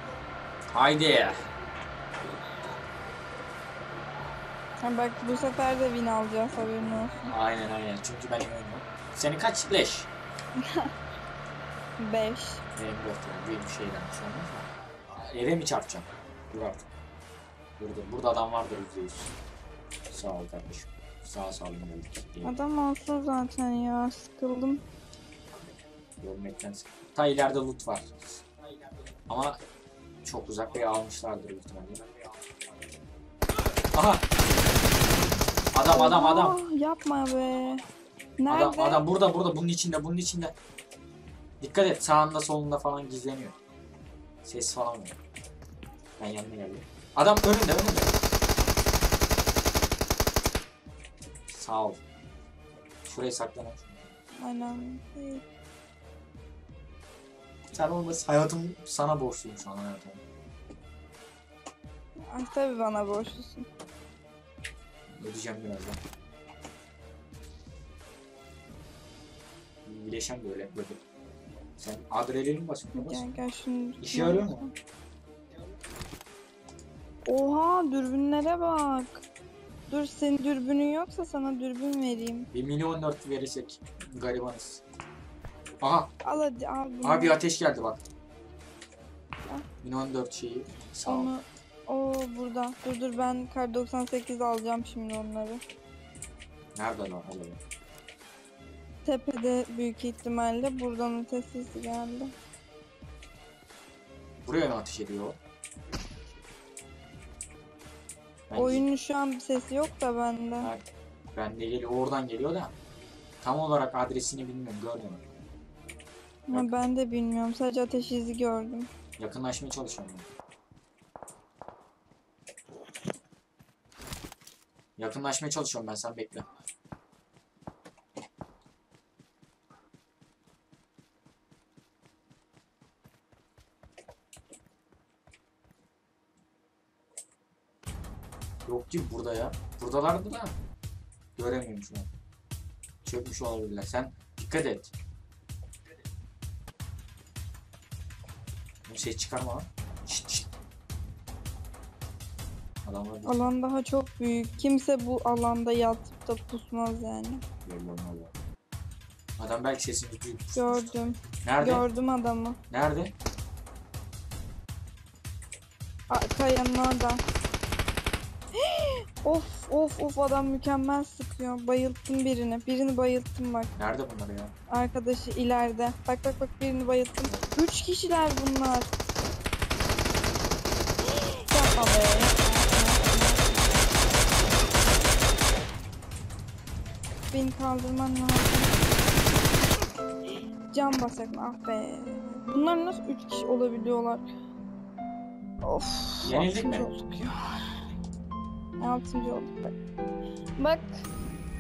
Haydi. Ha, bak bu sefer de win alacağız haberin olsun. Aynen aynen. Çünkü ben oynuyorum. Senin kaç leş? 5. Benim tane. Büyük bir şeyden bir şey olmaz mı? Eve mi çarpacağım? Dur artık. Dur dur. Burada adam vardır yüzde yüz. Sağ ol kardeşim. Sağ olun. geldik. Adam olsun zaten ya. Sıkıldım. Görmekten sık- Ta ileride loot var. Ama çok uzak ve almışlardır ihtimalle. Aha! Adam adam adam. Aa, yapma be. Nerede? Adam adam burada burada bunun içinde bunun içinde. Dikkat et sağında solunda falan gizleniyor. Ses falan var. Ben yanına geldim. Adam önünde önünde. Sağ ol. Şuraya saklanalım. Aynen. Sen olmasın. Hayatım sana borçluyum şu an hayatım. Ay, tabii bana borçlusun. Ödeyeceğim birazdan. Bileşen böyle böyle. Sen adrenalin basıyorsun. Bas. Gel gel şunu. İşe yarıyor mu? Oha dürbünlere bak. Dur senin dürbünün yoksa sana dürbün vereyim. Bir milyon dört verirsek garibanız. Aha Al hadi al bunu. abi ateş geldi bak. Milyon dört şeyi sağ ol. Onu o burada. Dur dur ben kar 98 alacağım şimdi onları. Nerede lan oğlum? Tepede büyük ihtimalle buradan ötesi geldi. Buraya mı ateş ediyor o? Ben Oyunun şu an bir sesi yok da bende. Ha, Ben de geliyor oradan geliyor da. Tam olarak adresini bilmiyorum görmedim. Ama ben de bilmiyorum. Sadece ateş izi gördüm. Yakınlaşmaya çalışıyorum ben. Yakınlaşmaya çalışıyorum ben sen bekle. Yok ki burada ya. Buradalardı da. Göremiyorum şu an. Çökmüş olabilirler. Sen dikkat et. Bir şey çıkarma lan. Şşt şşt. Adamlar bir Alan daha çok büyük. Kimse bu alanda yatıp da pusmaz yani. Adam belki sesini duyup Gördüm. Nerede? Gördüm adamı. Nerede? A kayanın orada. Of of of adam mükemmel sıkıyor. Bayılttım birini. Birini bayılttım bak. Nerede bunlar ya? Arkadaşı ileride. Bak bak bak birini bayılttım. Üç kişiler bunlar. Yapma be. Beni kaldırman lazım. Can basakın ah be. Bunlar nasıl üç kişi olabiliyorlar? Of. Yenildik mi? Olduk ya. Altıncı olduk bak. Bak